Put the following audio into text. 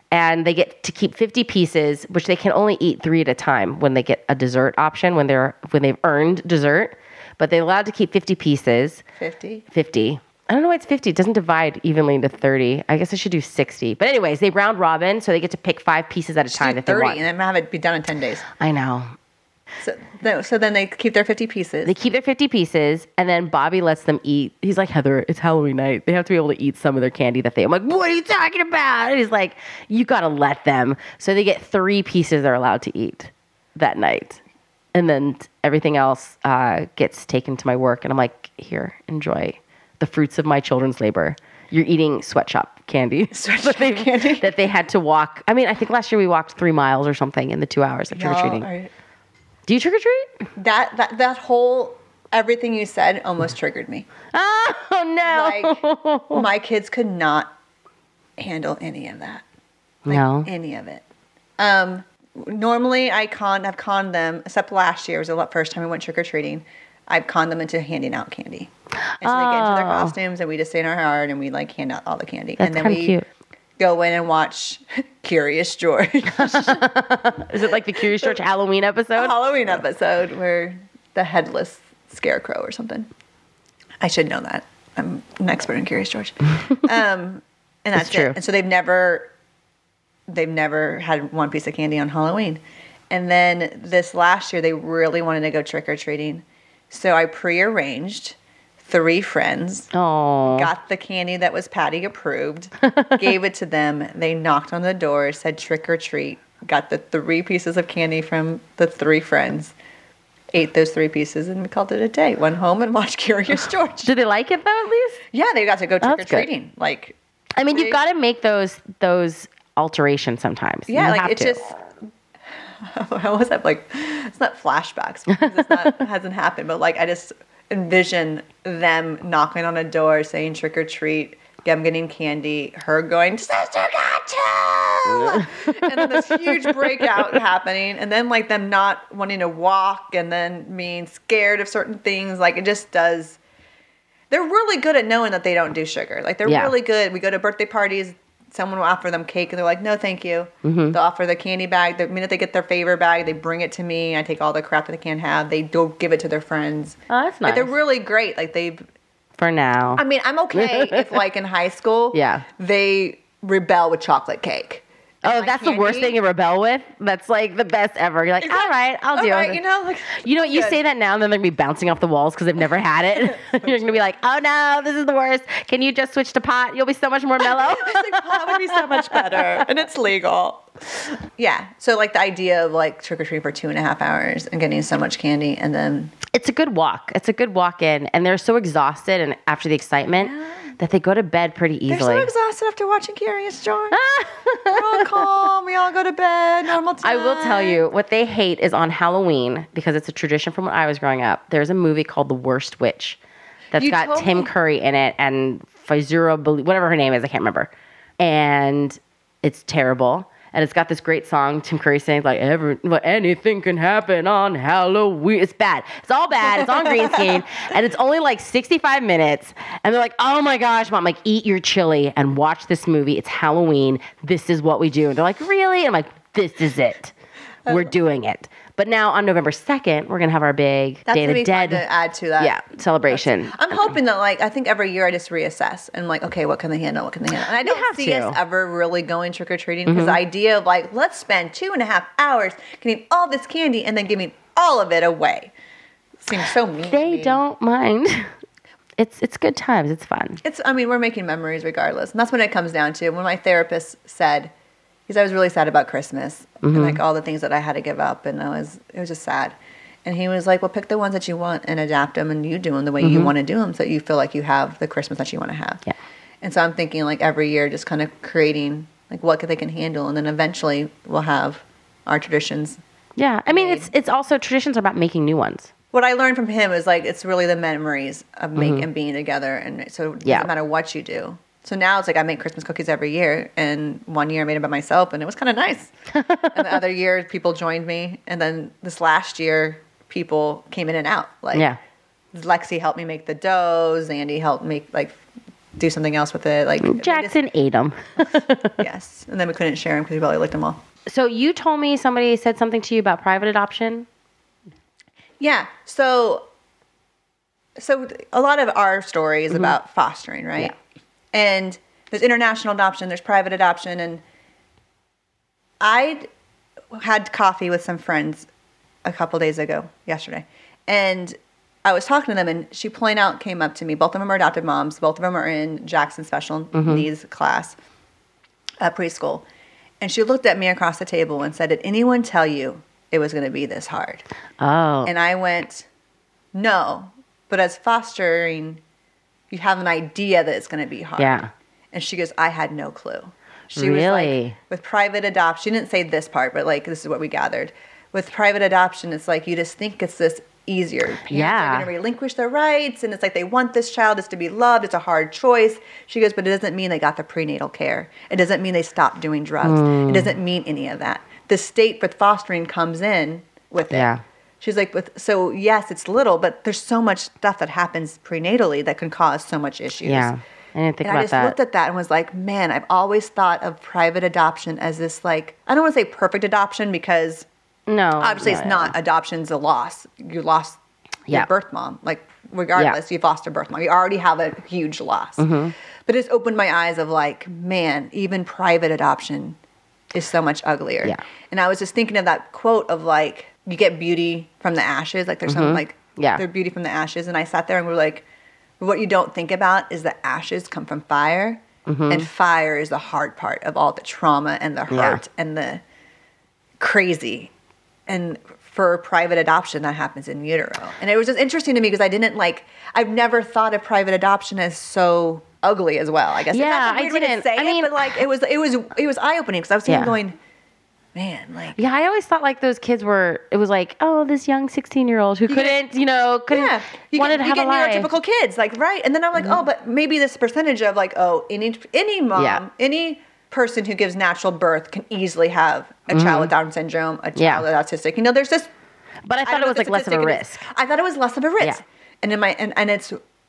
And they get to keep 50 pieces, which they can only eat three at a time when they get a dessert option, when, they're, when they've earned dessert. But they're allowed to keep 50 pieces. Fifty. 50. I don't know why it's 50. It doesn't divide evenly into 30. I guess I should do 60. But, anyways, they round robin, so they get to pick five pieces at a time Do if they thirty, want. and then have it be done in ten days. I know. So, no, so then they keep their fifty pieces. They keep their 50 pieces, and then Bobby lets them eat. He's like, Heather, it's Halloween night. They have to be able to eat some of their candy that they. I'm like, what are you talking about? And he's like, you got to let them. So they get three pieces they're allowed to eat that night. And then everything else uh, gets taken to my work. And I'm like, here, enjoy the fruits of my children's labor. You're eating sweatshop candy. Sweatshop candy. that they had to walk. I mean, I think last year we walked three miles or something in the two hours of trick or Y'all treating. are- Do you trick or treat? that that that whole everything you said almost triggered me. Oh no! Like my kids could not handle any of that. Like, no. any of it. Um, normally I con I've conned them, except last year was the first time we went trick or treating. I've conned them into handing out candy. And so they get into their Oh. costumes and we just stay in our yard and we like hand out all the candy. That's and then kinda we cute. go in and watch Curious George. Is it like the Curious George Halloween episode? Halloween episode where the headless scarecrow or something. I should know that. I'm an expert in Curious George. Um, and that's true. It. And so they've never, they've never had one piece of candy on Halloween. And then this last year, they really wanted to go trick or treating, so I pre-arranged three friends Oh, got the candy that was Patty approved, gave it to them. They knocked on the door, said trick or treat, got the three pieces of candy from the three friends, ate those three pieces, and we called it a day. Went home and watched Curious George. do they like it though? At least yeah, they got to go trick or That's good. treating. Like, I mean, They- you've got to make those those alterations sometimes. yeah, You like have it's to. just. I always have like, it's not flashbacks because it's not hasn't happened, but like I just envision them knocking on a door saying trick or treat, them getting candy, her going, Sister got you! and then this huge breakout happening, and then like them not wanting to walk, and then being scared of certain things. Like it just does. They're really good at knowing that they don't do sugar. Like they're Yeah. really good. We go to birthday parties, someone will offer them cake, and they're like, no, thank you. Mm-hmm. They'll offer the candy bag. The minute they get their favor bag, they bring it to me. I take all the crap that they can't have. They don't give it to their friends. Oh, that's Like, nice. they're really great. Like they've for now. I mean, I'm okay if, like, in high school, Yeah. they rebel with chocolate cake. oh, my that's the worst candy. thing to rebel with. That's like the best ever. You're like, all right, I'll All do right, it. You know, like, You know what? You Good. say that now, and then they're gonna be bouncing off the walls because they've never had it. You're gonna be like, "Oh no, this is the worst. Can you just switch to pot? You'll be so much more mellow." it's like, that would be so much better, and it's legal. Yeah. So, like, the idea of like trick or treat for two and a half hours and getting so much candy, and then it's a good walk. It's a good walk in, and they're so exhausted and after the excitement that they go to bed pretty they're easily. so exhausted after watching Curious George. We're all calm. We all go to bed. Normal I time. will tell you what they hate is on Halloween because it's a tradition from when I was growing up. There's a movie called The Worst Witch that's You got told Tim me- Curry in it and Fizura, Bel- whatever her name is, I can't remember. And it's terrible. And it's got this great song, Tim Curry sings like every well, anything can happen on Halloween. It's bad. It's all bad. It's on green screen, and it's only like 65 minutes. And they're like, "Oh my gosh, mom! Like, eat your chili and watch this movie. It's Halloween. This is what we do." And they're like, "Really?" And I'm like, "This is it. We're Uh, doing it." But now on November 2nd, we're gonna have our big That's Day of gonna the be fun Dead to add to that. yeah celebration. I'm hoping that like I think every year I just reassess and like okay what can they handle what can they handle and I don't have see to. Mm-hmm. us ever really going trick or treating because the idea of like let's spend two and a half hours getting all this candy and then giving all of it away seems so mean. to they me. don't mind. It's it's good times. It's fun. It's I mean we're making memories regardless and that's what it comes down to. When my therapist said because I was really sad about Christmas and like all the things that I had to give up and I was it was just sad. And he was like, "Well, pick the ones that you want and adapt them, and you do them the way you want to do them, so you feel like you have the Christmas that you want to have." Yeah. And so I'm thinking like every year, just kind of creating like what they can handle, and then eventually we'll have our traditions. Yeah. I mean, it's it's also traditions are about making new ones. What I learned from him is like it's really the memories of make and being together, and so it Mm-hmm. Yeah. doesn't matter what you do. So now it's like I make Christmas cookies every year, and one year I made it by myself, and it was kind of nice. and the other year, people joined me, and then this last year, people came in and out. Like Yeah. Lexi helped me make the doughs, Andy helped make like do something else with it. Like they just- Jackson ate them. Yes. And then we couldn't share them because we probably licked them all. So you told me somebody said something to you about private adoption. Yeah. So, so a lot of our story is about fostering, right? And there's international adoption, there's private adoption, and I had coffee with some friends a couple days ago, yesterday, and I was talking to them, and she plain out came up to me. Both of them are adopted moms. Both of them are in Jackson special needs class at preschool. And she looked at me across the table and said, Did anyone tell you it was going to be this hard? Oh. And I went, no. But as fostering, you have an idea that it's going to be hard. Yeah. And she goes, I had no clue. She was Really? like, with private adoption, she didn't say this part, but like, this is what we gathered. With private adoption, it's like you just think it's this easier. Parents Yeah. are going to relinquish their rights. And it's like they want this child is to be loved. It's a hard choice. She goes, but it doesn't mean they got the prenatal care. It doesn't mean they stopped doing drugs. It Hmm. doesn't mean any of that. The state with fostering comes in with it. Yeah. She's like, with so yes, it's little, but there's so much stuff that happens prenatally that can cause so much issues. yeah. I didn't think And I about just that. looked at that and was like, man, I've always thought of private adoption as this like I don't want to say perfect adoption because no. obviously no, it's no. not adoption's a loss. You lost Yeah. your birth mom. Like regardless, you've lost a birth mom. You already have a huge loss. Mm-hmm. But it's opened my eyes of like, man, even private adoption is so much uglier. Yeah. And I was just thinking of that quote of like, you get beauty from the ashes. Like there's some like Mm-hmm. Yeah. their beauty from the ashes. And I sat there and we were like, what you don't think about is the ashes come from fire. Mm-hmm. And fire is the hard part of all the trauma and the Yeah. hurt and the crazy. And for private adoption, that happens in utero. And it was just interesting to me because I didn't like, I've never thought of private adoption as so ugly as well. I guess Yeah, That's a I weird way to didn't. say I it, mean- but like it was, it was, it was eye opening because I was sitting Yeah. going, man, like Yeah, I always thought like those kids were. It was like, oh, this young sixteen-year-old who couldn't, you know, couldn't yeah, you wanted get, to you have get a life. Mm-hmm. neurotypical kids, like right. And then I'm like, oh, but maybe this percentage of like, oh, any any mom, Yeah. any person who gives natural birth can easily have a child with Down syndrome, a child Mm-hmm. Yeah. with autistic. You know, there's this. But I thought don't it know was what like the less of a statistic is. risk. I thought it was less of a risk, Yeah. and in my and, and it's